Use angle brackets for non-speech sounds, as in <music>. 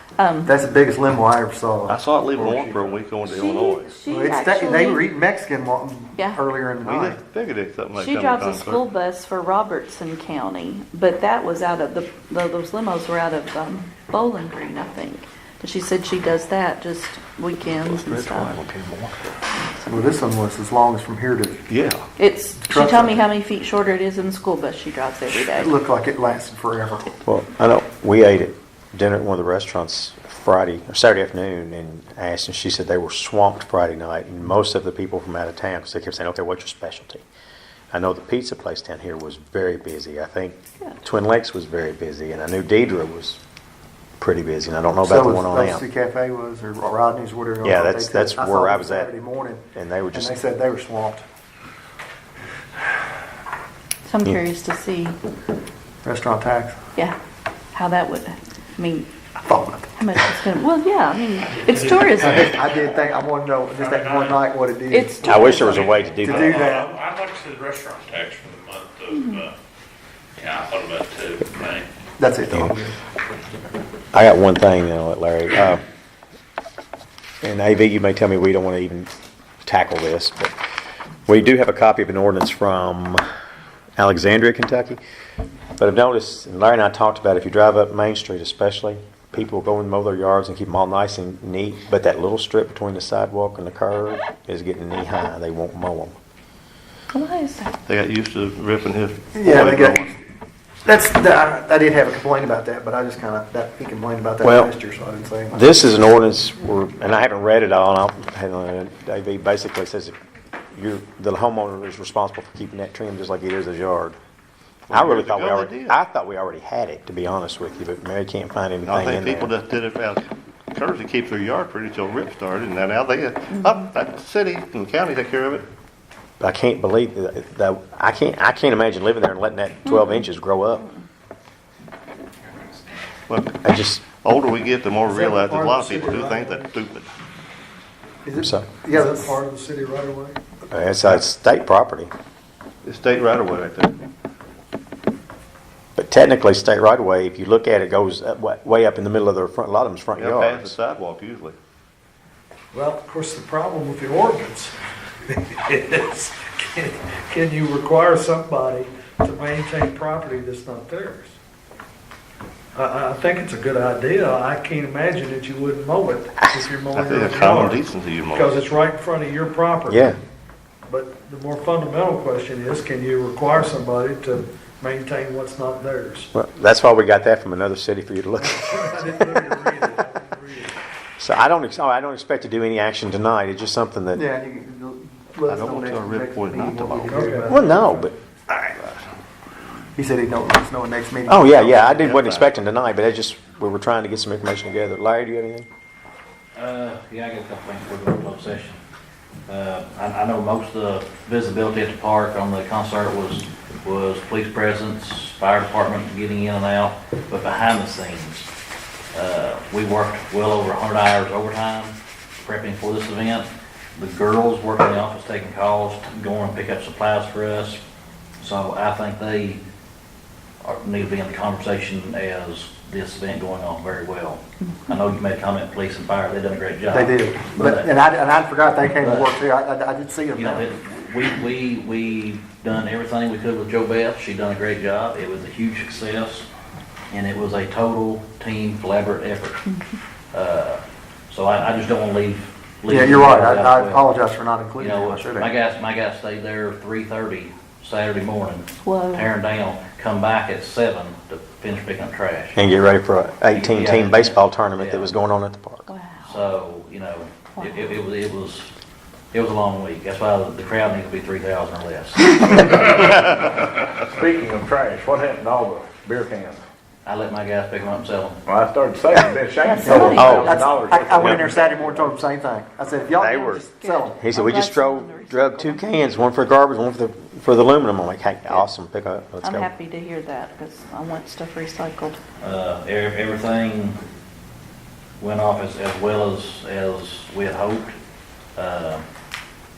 Um, That's the biggest limo I ever saw. I saw it leaving one for a week going to she, Illinois. she Well, it's that- actually they were eating Mexican wa- Yeah. earlier in the We night. just figured it something like she that. drives a school bus for Robertson County, but that was out of the tho- those limos were out of um, Bowling Green, I think. And she said she does that just weekends and stuff. Well, this one was as long as from here to. Yeah. It's she Truck told me driver. how many feet shorter it is than the school bus she drives every It day. looked like it lasted forever. Well, I know we ate at dinner at one of the restaurants Friday or Saturday afternoon and asked, and she said they were swamped Friday night, and most of the people from out of town because they kept saying, "Okay, what's your specialty?" I know the pizza place down here was very busy. I think Good. Twin Lakes was very busy, and I knew Deidre was pretty busy, and I don't know about So the was one on Dusty out. Cafe was, or Rodney's, whatever. Yeah, they that's- could. that's saw where I them was at. Saturday morning. And they were just- And they said they were swamped. So I'm Yeah. curious to see, Restaurant tax. yeah, how that would. I mean, I thought about that. how much it's gonna. Well, yeah. I mean, it's tourism. I did think, I wanted to know just that one night what it did. It's I wish there was a way to do To that. do that. Uh, I'd like to see the restaurant tax for the month of, uh, yeah, I thought about two, May. That's it. though. I got one thing, then I'll let Larry. Uh, And AV, you may tell me we don't want to even tackle this, but we do have a copy of an ordinance from Alexandria, Kentucky. But I've noticed, and Larry and I talked about, it, if you drive up Main Street especially, people go and mow their yards and keep them all nice and neat, but that little strip between the sidewalk and the curb is getting knee-high. They won't mow them. Why is that? They got used to ripping his. Yeah, they got, going. that's, that- I I did have a complaint about that, but I just kind of, that, he complained about that Well, last year, so I didn't say anything. This is an ordinance, where- and I haven't read it all, and I'll, hang on, AV basically says that you're, the homeowner is responsible for keeping that trim just like it is his yard. I really Years thought we ago, they already, did. I thought we already had it, to be honest with you, but Mary can't find I anything think people in there. just did it out curves to keep their yard pretty till rip started, and now they, Mm-hmm. up, that city and county take care of it. I can't believe that, that, I can't, I can't imagine living there and letting that twelve inches grow up. But I just, older we get, the more we Is that realize that a part lot of of the people city do right think that's stupid. Is it- So- Yeah, Is that's that part of the city right away? it's, it's state property, It's state right away right there. but technically state right of way, if you look at it, goes up- wa- way up in the middle of their front, a lot of them's front They pass the yards. sidewalk usually. Well, of course, the problem with the ordinance is, can- can you require somebody to maintain property that's not theirs? I- I, I think it's a good idea. I can't imagine that you wouldn't mow it if you're I mowing think your it's common yard. decency you Because most. it's right in front of your property. Yeah, But the more fundamental question is, can you require somebody to maintain what's not theirs? <laughs> well, that's why we got that from another city for you to look at. I didn't really read it. I didn't read it. So I don't, ex- oh, I don't expect to do any action tonight, it's just something that, Yeah, you can- let I us don't know want next- y'all to rip next boy meeting not to what we mow. can do about it. well, no, but, He said he'd know, let us know next meeting. oh, yeah, yeah, I did, wasn't expecting tonight, but I just, we were trying to get some information together. Larry, do you have anything? Uh, yeah, I got a couple things for the closed session. Uh, I, I know most of the visibility at the park on the concert was, was police presence, fire department getting in and out, but behind the scenes, uh, we worked well over hundred hours overtime prepping for this event. The girls worked in the office taking calls, going and pick up supplies for us. So I think they are- need to be in the conversation as this event going on very well. I know you made a comment, police and fire, they done a great job. They did, but, But, and I, and I forgot they came to But- work too, I, I- I did see them. you know, it- we, we, we done everything we could with Joe Beth, she done a great job, it was a huge success, and it was a total team collaborative effort. Uh, So I, I just don't wanna leave. leave Yeah, you're right, anybody out I, I with- apologize for not You including them, know, I should my have. guys, my guys stayed there three thirty Saturday morning, Whoa. tearing down, come back at seven to finish picking up trash. And get ready for a eighteen-team Yeah. baseball tournament that was going on at the park. Wow. So, you know, it, it, it was, it was, it was a long week. That's why the crowd needed to be three thousand or less. Speaking of trash, what happened to all the beer cans? I let my guys pick them up and sell them. Well, I started saving, then Shane That's sold right. a Oh. thousand dollars. I, I went in there Saturday morning, told them the same thing, I said, if y'all They can, were- just sell them. He said, we I'm just glad someone drove, recycled drove two cans, one for garbage, one for the, for the aluminum. I'm like, hey, awesome, pick up, let's I'm go. happy to hear that because I want stuff recycled. Uh, ev- everything went off as, as well as, as we had hoped. Uh,